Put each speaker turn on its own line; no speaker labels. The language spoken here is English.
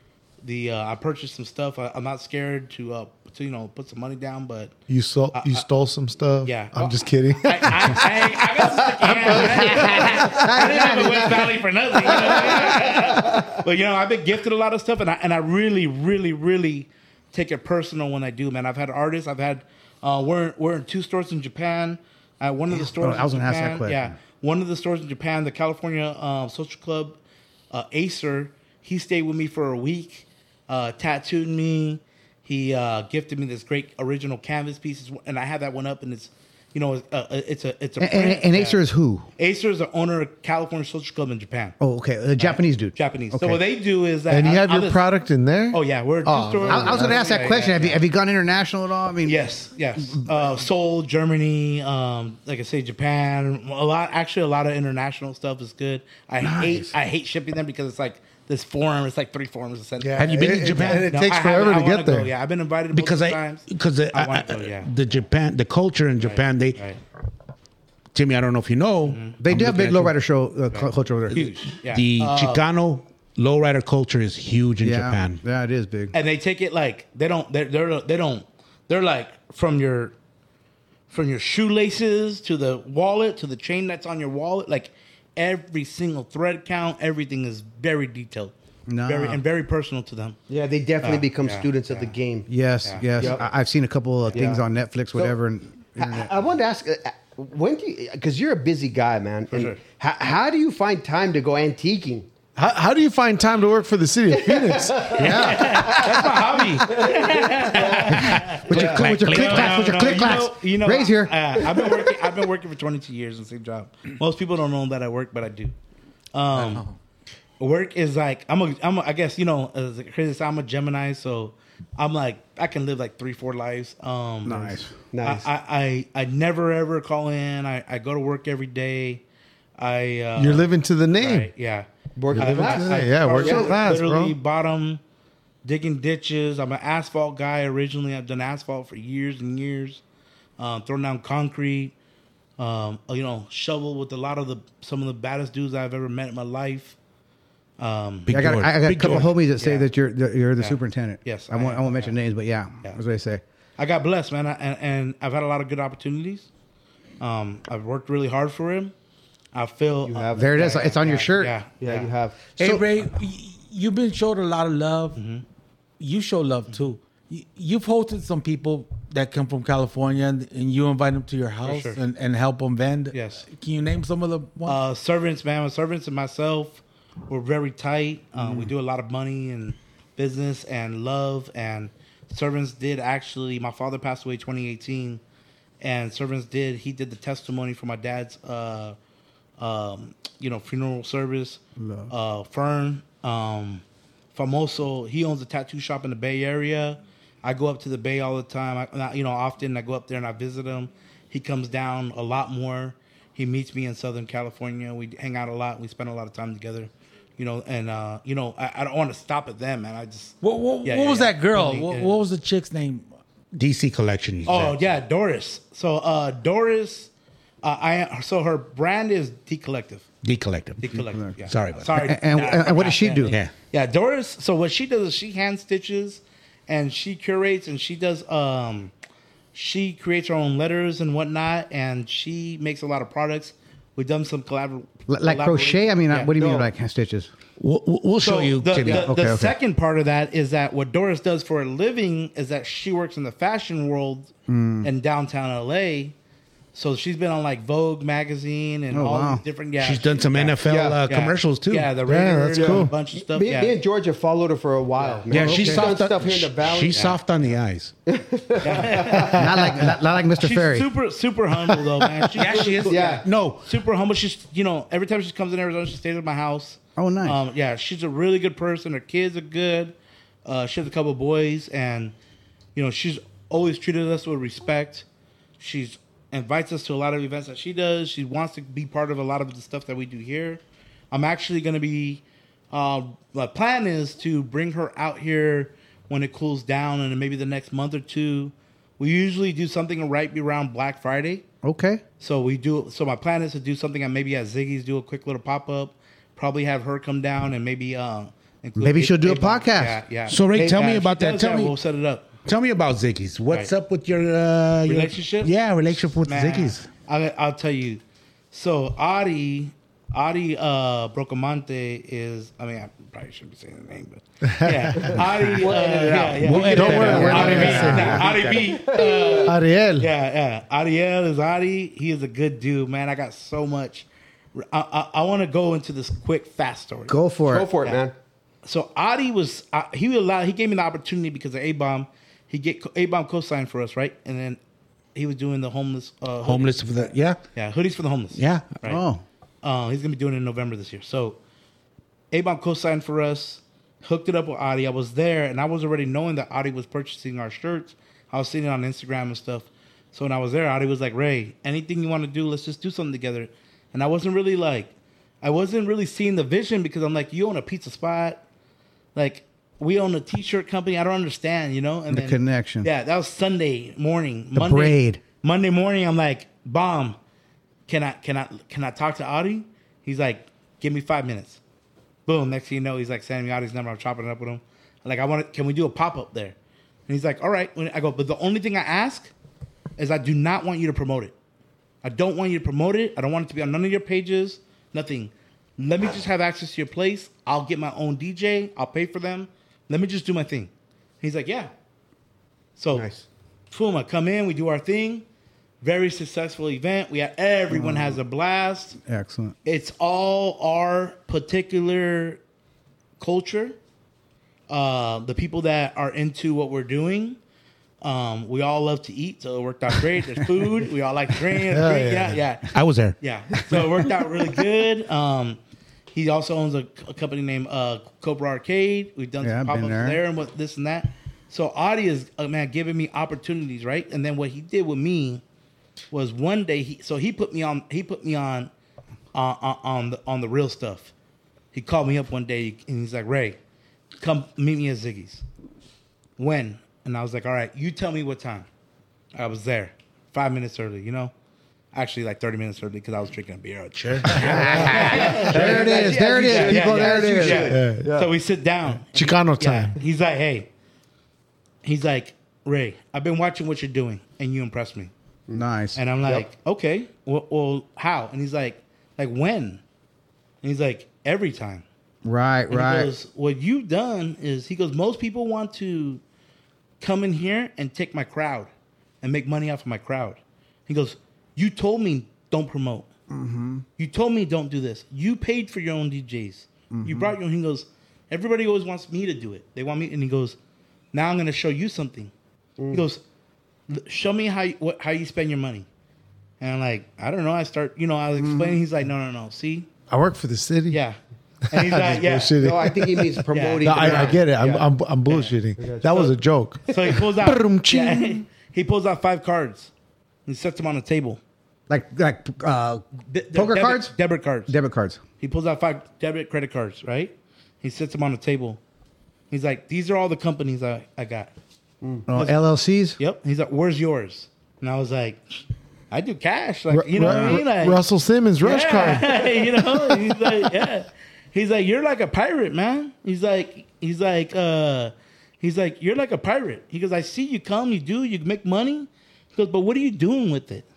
The uh, I purchased some stuff. I, I'm not scared to uh, to you know put some money down, but
You stole, you stole some stuff.
Uh, yeah.
I'm just kidding.
I, I, I, I got some sticky hands. I didn't have a West Valley for nothing. You know? what I mean? but you know, I've been gifted a lot of stuff, and I and I really, really, really take it personal when I do, man. I've had artists. I've had uh, we're we're in two stores in Japan. At one of the stores,
I was
in
gonna ask that
Japan,
question.
Yeah, one of the stores in Japan, the California uh, Social Club, uh, Acer. He stayed with me for a week, uh, tattooed me. He uh, gifted me this great original canvas piece, It's- and I have that one up, and it's, you know, it's a it's a it's a
And, and, and
print.
Acer is who?
Acer is the owner of California Social Club in Japan,
Oh, okay. The Japanese dude.
Japanese.
Okay.
So what they do is that
and you have
I'll
your
just-
product in there?
Oh yeah, we're two stores.
I, I was going to ask
Yeah,
that
yeah,
question.
yeah.
Have you have you gone international at all? I mean,
Yes, yes. Uh, Seoul, Germany, um, like I say, Japan. A lot, actually, a lot of international stuff is good. I hate, I hate shipping them because it's like this forum. It's like three forums essentially.
Have you been
it-
to
it-
Japan?
and It,
No,
takes
I haven't.
forever to
I wanna
get there.
Go. Yeah, I've been invited
because
multiple
I
times.
because the,
I want
I-
to, yeah.
the Japan the culture in Japan they
Right.
Timmy I don't know if you know
They
I'm
do have big
looking at you.
lowrider show uh, cu- culture over there.
Huge. Yeah.
the Chicano lowrider culture is huge in
Yeah,
Japan
yeah, it is big.
and they take it like they don't they're, they're they don't they're like from your from your shoelaces to the wallet to the chain that's on your wallet like every single thread count everything is very detailed
Nah.
very and very personal to them
Yeah, they definitely
Uh,
become
yeah,
students of
yeah.
the game.
Yes, yes.
Yep.
I, I've seen a couple of things
Yeah.
on Netflix,
So-
whatever. and
I, I wanted to ask, uh, uh, when do you, because you're a busy guy, man. and
sure.
how, how do you find time to go antiquing?
How, how do you find time to work for the city of Phoenix? yeah,
with your, cl- with your click
clack, click.
clacks, with your
No,
click
you know-
clacks.
you know,
Raise here.
uh, I've been working. I've been working for 22 years in the same job. Most people don't know that I work, but I do. Um, Work is like I'm a I'm a, I guess you know as a crazy I'm a Gemini, so I'm like I can live like three four lives. Um,
Nice.
Nice.
I, I I I never ever call in. I, I go to work every day. I uh,
you're living to the name.
right, yeah.
Working
I-
class.
I- I
Yeah, working
started
class,
uh, Literally
bro.
bottom, digging ditches. I'm an asphalt guy originally. I've done asphalt for years and years. Um, throwing down concrete. Um, you know, shovel with a lot of the some of the baddest dudes I've ever met in my life. Um,
Big
I got,
George.
I got a
Big
couple
George.
homies that say
Yeah.
that you're that you're the superintendent.
Yes,
I
I
won't I
am.
won't mention names, but yeah,
Yeah.
that's what they say.
I got blessed, man, I, and, and I've had a lot of good opportunities. Um, I've worked really hard for him. I feel uh,
You have.
There it is. It's on your shirt.
Yeah,
Yeah, you have.
Hey Ray, y- you've been showed a lot of love.
Mm-hmm.
You show love too. Y- You've hosted some people that come from California, and, and you invite them to your house
sure.
and, and help them vend.
Yes.
Can you name some of the ones?
Uh, servants, man. My servants and myself, we're very tight. Uh, We do a lot of money and business and love. And servants did actually. My father passed away 2018, and servants did. He did the testimony for my dad's, uh, um, you know, funeral service. Uh, Fern, um, Famoso. He owns a tattoo shop in the Bay Area. I go up to the Bay all the time. I, not- you know, often I go up there and I visit him. He comes down a lot more. He meets me in Southern California. We hang out a lot. We spend a lot of time together. You know, and uh, you know, I, I don't want to stop at them, man. I just
what what,
Yeah,
what
yeah,
was
yeah.
that girl?
Really,
what,
yeah.
what was the chick's name?
DC collection you
Oh
said.
yeah, Doris. So uh, Doris, uh, I so her brand is D Collective.
D collective Mm-hmm.
D Collective. Yeah.
Sorry about
Sorry.
that. And-
Nah, I
and- and what does she
forgot.
do?
Yeah.
Yeah, Doris. So what she does is she hand stitches, and she curates, and she does. um She creates her own letters and whatnot, and she makes a lot of products. We've done some collab
L- Like crochet. I mean, I-
Yeah.
what do you mean
No.
like hand stitches?
We'll, we'll- we'll show
So
you
the,
Timmy.
the,
Okay,
the
okay.
second part of that is that what Doris does for a living is that she works in the fashion world
Hmm.
in downtown LA. So she's been on like Vogue magazine and
Oh,
all
wow.
these different. Yeah,
She's done some
yeah,
NFL
Yeah,
uh,
yeah.
commercials too.
Yeah, the
Yeah,
Raiders,
that's
yeah,
cool.
a bunch of stuff.
me,
yeah,
me and Georgia followed her for a while. man.
yeah, she's
She's done
soft.
stuff here in the valley.
She's soft on the eyes.
Not like not, not like Mr.
she's
Ferry.
super super humble though, man. She's
Yeah, she is.
Yeah.
No,
super humble. She's you know every time she comes in Arizona, she stays at my house.
Oh, nice.
Um, yeah, she's a really good person. Her kids are good. Uh, she has a couple boys, and you know she's always treated us with respect. She's invites us to a lot of events that she does. She wants to be part of a lot of the stuff that we do here. I'm actually going to be. Uh, my plan is to bring her out here when it cools down, and maybe the next month or two. We usually do something right around Black Friday.
Okay.
So we do. So my plan is to do something at maybe at Ziggy's, do a quick little pop up, probably have her come down and maybe uh, include
Maybe she'll do a
Avon.
podcast.
Yeah, yeah.
So, Ray, tell me
if she
about that.
does
Tell me-
we'll set it up.
tell me about Ziggy's. What's
Right.
up with your, uh, your-
Relationship?
Yeah, relationship with
Man,
Ziggy's.
I, I'll tell you. So Adi, Adi uh, Brocamante is. I mean, I probably shouldn't be saying the name, but yeah, Adi. uh, yeah, yeah.
We'll edit
Don't
that
worry,
out.
we're not
Adi B.
gonna say
Nah, Adi B. uh,
Ariel.
Yeah, yeah. Adiel is Adi. He is a good dude, man. I got so much. I I, I want to go into this quick fast story.
Go for
Go
it.
for it, man.
So Adi was uh, he allowed he gave me the opportunity because of A bomb. He get A bomb co-signed for us, right? And then he was doing the homeless uh,
Homeless for the yeah,
yeah hoodies for the homeless.
yeah.
Right.
Oh.
Uh, he's gonna be doing it in November this year. So A-Bomb co-signed for us, hooked it up with Adi. I was there and I was already knowing that Adi was purchasing our shirts. I was seeing it on Instagram and stuff. So when I was there, Adi was like, Ray, anything you want to do, let's just do something together. And I wasn't really like I wasn't really seeing the vision because I'm like, you own a pizza spot, like we own a t-shirt company. I don't understand, you know. And
The connection.
Yeah, that was Sunday morning. Monday,
braid.
Monday morning, I'm like, bomb. Can I can I can I talk to Audie? He's like, give me five minutes. Boom. Next thing you know, he's like sending me Audie's number. I'm chopping it up with him. Like, I want to. Can we do a pop up there? And he's like, all right. When I go, but the only thing I ask is I do not want you to promote it. I don't want you to promote it. I don't want it to be on none of your pages. Nothing. Let me just have access to your place. I'll get my own DJ. I'll pay for them. Let me just do my thing. He's like, yeah. So,
Nice.
boom, I come in. We do our thing. Very successful event. We had, everyone has a blast.
Excellent.
It's all our particular culture. Uh, the people that are into what we're doing. Um, we all love to eat, so it worked out great. There's food. We all like to drink. drink yeah, yeah.
I was there.
Yeah, so it worked out really good. Um, he also owns a, a company named uh, Cobra Arcade. We've done
Yeah,
some
I've
pop
been
ups
there.
there. and what this and that. So Audi is uh, man giving me opportunities, right? And then what he did with me was one day he so he put me on he put me on uh, on on the on the real stuff. He called me up one day and he's like, Ray, come meet me at Ziggy's. When? And I was like, all right, you tell me what time. I was there five minutes early, you know? Actually, like 30 minutes early because I was drinking a beer. Sure.
There it is. There it is, people. There it is.
Yeah, yeah.
So we sit down.
Chicano
Yeah.
time.
He's like, hey, he's like, Ray, I've been watching what you're doing and you impressed me.
Nice.
And I'm like, okay, well, well, how? And he's like, like when? And he's like, every time.
right,
And
right.
He goes, what you've done is, he goes, most people want to come in here and take my crowd and make money off of my crowd. He goes, you told me don't promote. You told me don't do this. You paid for your own DJs. You brought your own. He goes, everybody always wants me to do it. They want me. And he goes, now I'm going to show you something. He goes, "L- show me how you, what, how you spend your money. And I'm like, I don't know. I start, you know, I was explaining. He's like, no, no, no. See?
I work for the city.
Yeah. And he's like, yeah.
Bullshitting.
No, I think he means promoting.
No,
the
I, I
brand.
get it. I'm,
Yeah.
I'm, I'm bullshitting. That was a joke.
So he pulls
Brum,
out.
ching.
Yeah, he pulls out five cards and sets them on the table.
like like uh,
De- de-
poker
debit-
cards,
debit cards.
debit cards.
he pulls out five debit credit cards. Right. He sets them on the table. He's like, "These are all the companies I, I got."
Uh,
Oh, LLCs.
Yep. He's like, "Where's yours?" And I was like, "I do cash." Like, you know what I mean? Like,
Russell Simmons rush card.
yeah. you know, he's like, yeah. He's like, you're like a pirate, man. He's like, he's like, uh, he's like, you're like a pirate. He goes, I see you come, you do, you make money. He goes, but what are you doing with it?